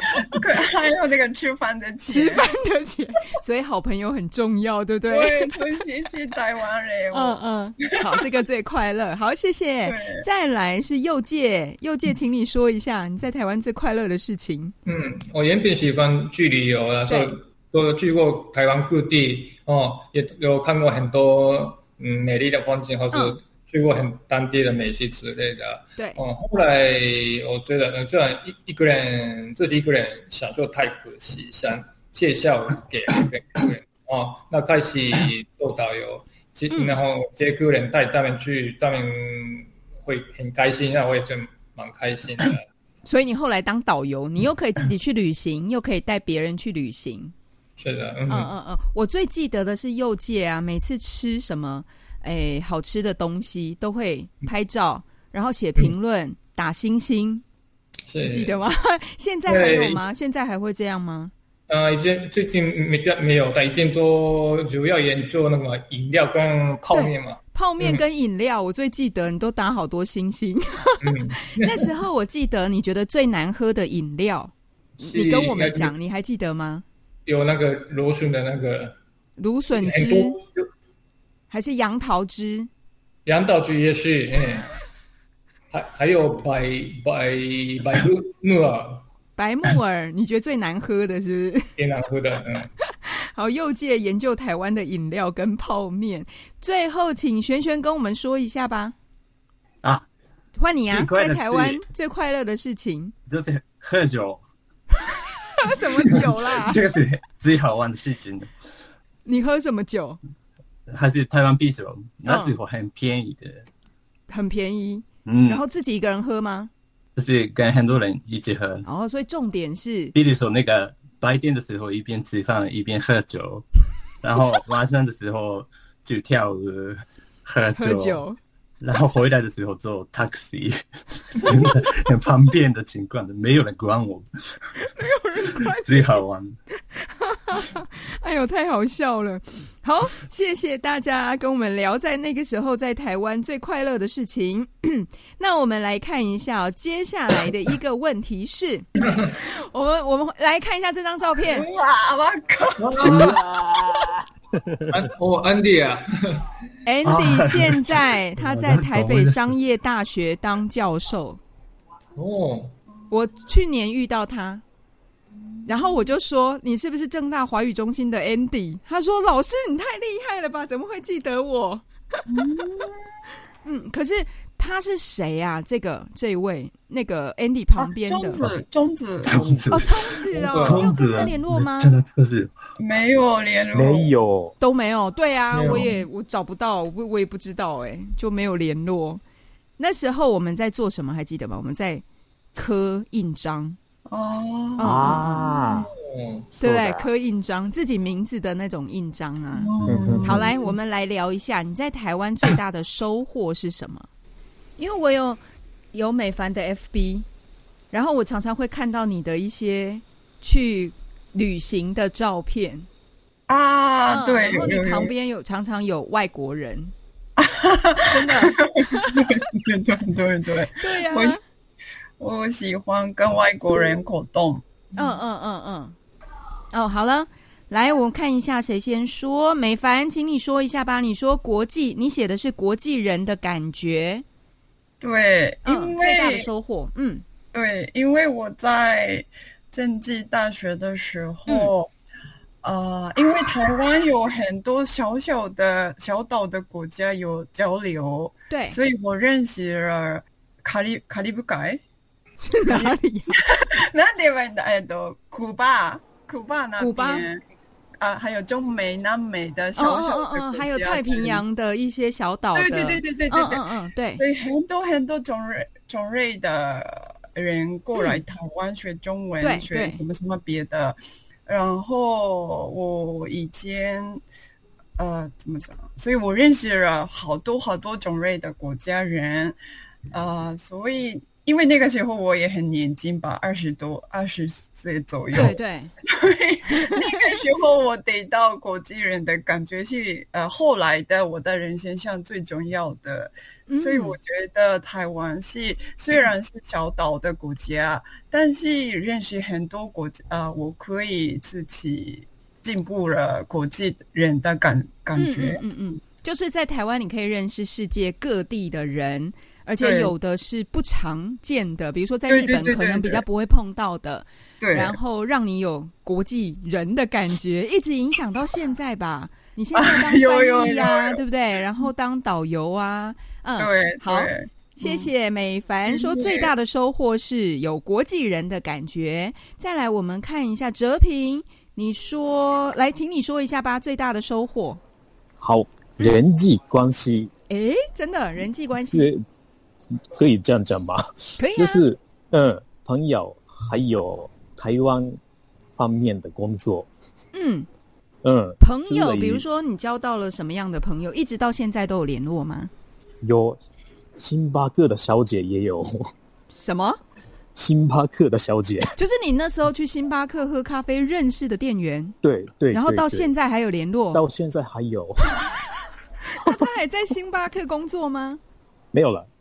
可 还有那个吃饭的钱，吃饭的钱， 所以好朋友很重要，对不对？对，所以谢谢台湾人，嗯我嗯，好，这个最快乐。好，谢谢对。再来是右界，右界，请你说一下你在台湾最快乐的事情。嗯，我原本喜欢去旅游啦，所以对都去过台湾各地哦，也有看过很多嗯美丽的风景，或嗯是去过很当地的美食之类的。对，哦，后来我觉得，呃，这样一一个人自己一个人享受太可惜，想介绍给别人 哦。那开始做导游，接嗯然后接个人带他们去，他们会很开心，那我也就蛮开心的。所以你后来当导游，你又可以自己去旅行，又可以带别人去旅行。是的，嗯嗯嗯嗯，我最记得的是右界啊，每次吃什么，哎，好吃的东西都会拍照，然后写评论、打星星，是记得吗？ 现在还有吗？现在还会这样吗？呃，已经最近没在没有，但已经做主要研究那个饮料跟泡面嘛。泡面跟饮料，我最记得你都打好多星星。嗯， 那时候我记得你觉得最难喝的饮料，是你跟我们那讲，你还记得吗？有那个芦笋的那个芦笋很汁多还是杨桃汁？杨道菊 也是，嗯，还还有百百百露露啊，白木耳，你觉得最难喝的是不是？也难喝的，嗯，好，右界研究台湾的饮料跟泡面。最后，请璇璇跟我们说一下吧。啊，换你啊最，快在的台事湾最快乐的事情，就是喝酒，喝什么酒啦？ 这个是最好玩的事情，你喝什么酒？还是台湾啤酒，那时候很便宜的，很便宜，嗯，然后自己一个人喝吗？就是跟很多人一起喝，然后，所以重点是，比如说那个白天的时候一边吃饭一边喝 酒，然后晚上的时候就跳舞、喝酒，喝酒，然后回来的时候坐 taxi，真 的很方便的情况，没有人管我，最好玩。哎呦，太好笑了！好，谢谢大家跟我们聊在那个时候在台湾最快乐的事情。 那我们来看一下、哦、接下来的一个问题是，我们我们来看一下这张照片，哇，我靠！安哦安迪啊， Andy 现在他在台北商业大学当教授。哦，我去年遇到他，然后我就说：“你是不是正大华语中心的 Andy？” 他说：“老师，你太厉害了吧，怎么会记得我？” 嗯，可是他是谁啊？这个这一位那个 Andy 旁边啊的中指，中指粽子哦，，聪子哦，你有粽跟子他啊，联络吗？真的这是没有联络，没有，都没有，对啊，没有我也我找不到，我我也不知道、哎，就没有联络。那时候我们在做什么？还记得吗？我们在刻印章哦，啊、啊，嗯，对不对？做的啊刻印章，自己名字的那种印章啊。嗯好，来，我们来聊一下你在台湾最大的收获是什么？因为我有有美凡的 FB，然后我常常会看到你的一些去旅行的照片啊，嗯对，然后有你有旁边有常常有外国人，真的， 对对对对，对呀、我喜我喜欢跟外国人互动。嗯嗯嗯嗯，哦，好了，来，我看一下谁先说。美凡，请你说一下吧。你说国际，你写的是国际人的感觉，对，嗯，因最大的为收获，嗯对，因为我在政治大学的时嗯候，呃，因为台湾有很多小小的小岛的国家有交流，对，所以我认识了卡利卡利布海。是哪里呀、 なんて言えばいいんだえっと、呃古巴、古巴那古巴边啊，还有中美、南美的哦小哦小的哦哦，国还有家太平。洋的一些小岛的，对对对对对对嗯对嗯，嗯，对，所以很多很多种类种类的人过来台湾学中文，嗯对学对什么什么别的。然后我以前呃怎么讲？所以我认识了好多好多种类的国家人，呃，所以因为那个时候我也很年轻吧，二十多二十岁左右，对对， 那个时候我得到国际人的感觉是，呃，后来的我的人生上最重要的，嗯所以我觉得台湾是虽然是小岛的国家，但是认识很多国家，呃，我可以自己进步了国际人的感感嗯觉，嗯嗯嗯，就是在台湾，你可以认识世界各地的人，而且对有的是不常见的，比如说在对日对本对可对能比对较不会碰到的，对，然后让你有国际人的感觉，一直影响到现在吧。 你现在当翻译有哎有呀、有有对不 对？然后当导游啊，嗯，对，好对谢谢美凡谢谢说最大的收获是有国际人的感觉。再来，我们看一下哲平，你说来，请你说一下吧，最大的收获。好，人际关系诶，真的人际关系这可以这样讲吧？可以啊，就是嗯，朋友还有台湾方面的工作，嗯，嗯，朋友，之类比如说你交到了什么样的朋友，一直到现在都有联络吗？有星巴克的小姐也有 什么？星巴克的小姐，就是你那时候去星巴克喝咖啡认识的店员，对对，然后对到对现在还有联络，到现在还有那他还在星巴克工作吗？没有了？